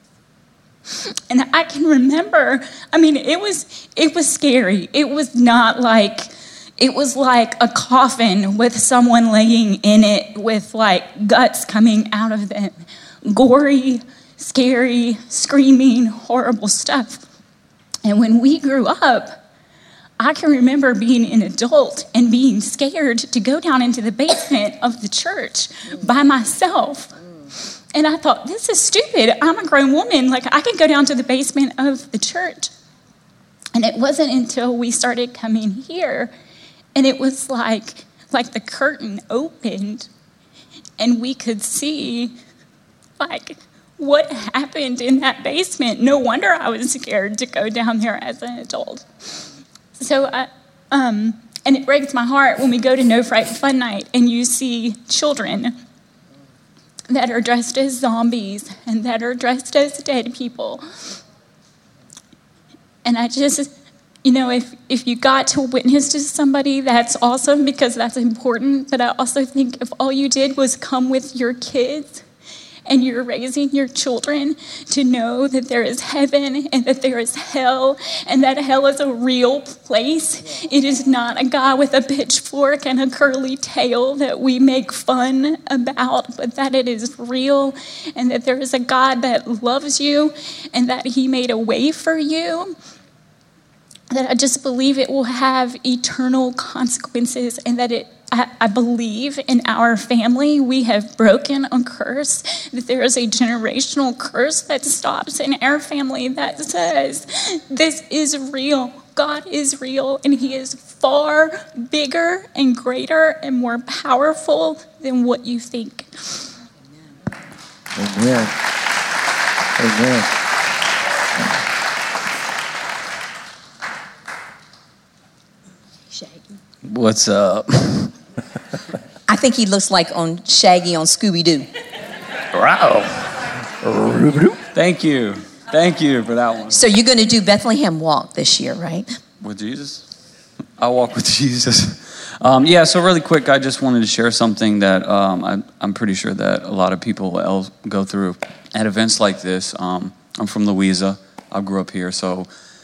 And I can remember, I mean, it was it was scary. It was not like it was like a coffin with someone laying in it with like guts coming out of them. Gory, scary, screaming, horrible stuff. And when we grew up, I can remember being an adult and being scared to go down into the basement of the church by myself. And I thought, this is stupid. I'm a grown woman. Like, I can go down to the basement of the church. And it wasn't until we started coming here and it was like like the curtain opened and we could see like what happened in that basement. No wonder I was scared to go down there as an adult. So I, um, and it breaks my heart when we go to No Fright Fun Night and you see children that are dressed as zombies and that are dressed as dead people. And I just, you know, if, if you got to witness to somebody, that's awesome because that's important. But I also think if all you did was come with your kids and you're raising your children to know that there is heaven and that there is hell and that hell is a real place. It is not a guy with a pitchfork and a curly tail that we make fun about, but that it is real and that there is a God that loves you and that He made a way for you that I just believe it will have eternal consequences and that it I, believe in our family we have broken a curse, that there is a generational curse that stops in our family that says, This is real. God is real and He is far bigger and greater and more powerful than what you think. Amen. Amen. What's up? I think he looks like on Shaggy on Scooby Doo. Wow. Thank you. Thank you for that one. So you're going to do Bethlehem Walk this year, right? With Jesus? I walk with Jesus. Um, yeah, so really quick, I just wanted to share something that um, I, am pretty sure that a lot of people else go through at events like this. Um, I'm from Louisa. I grew up here, so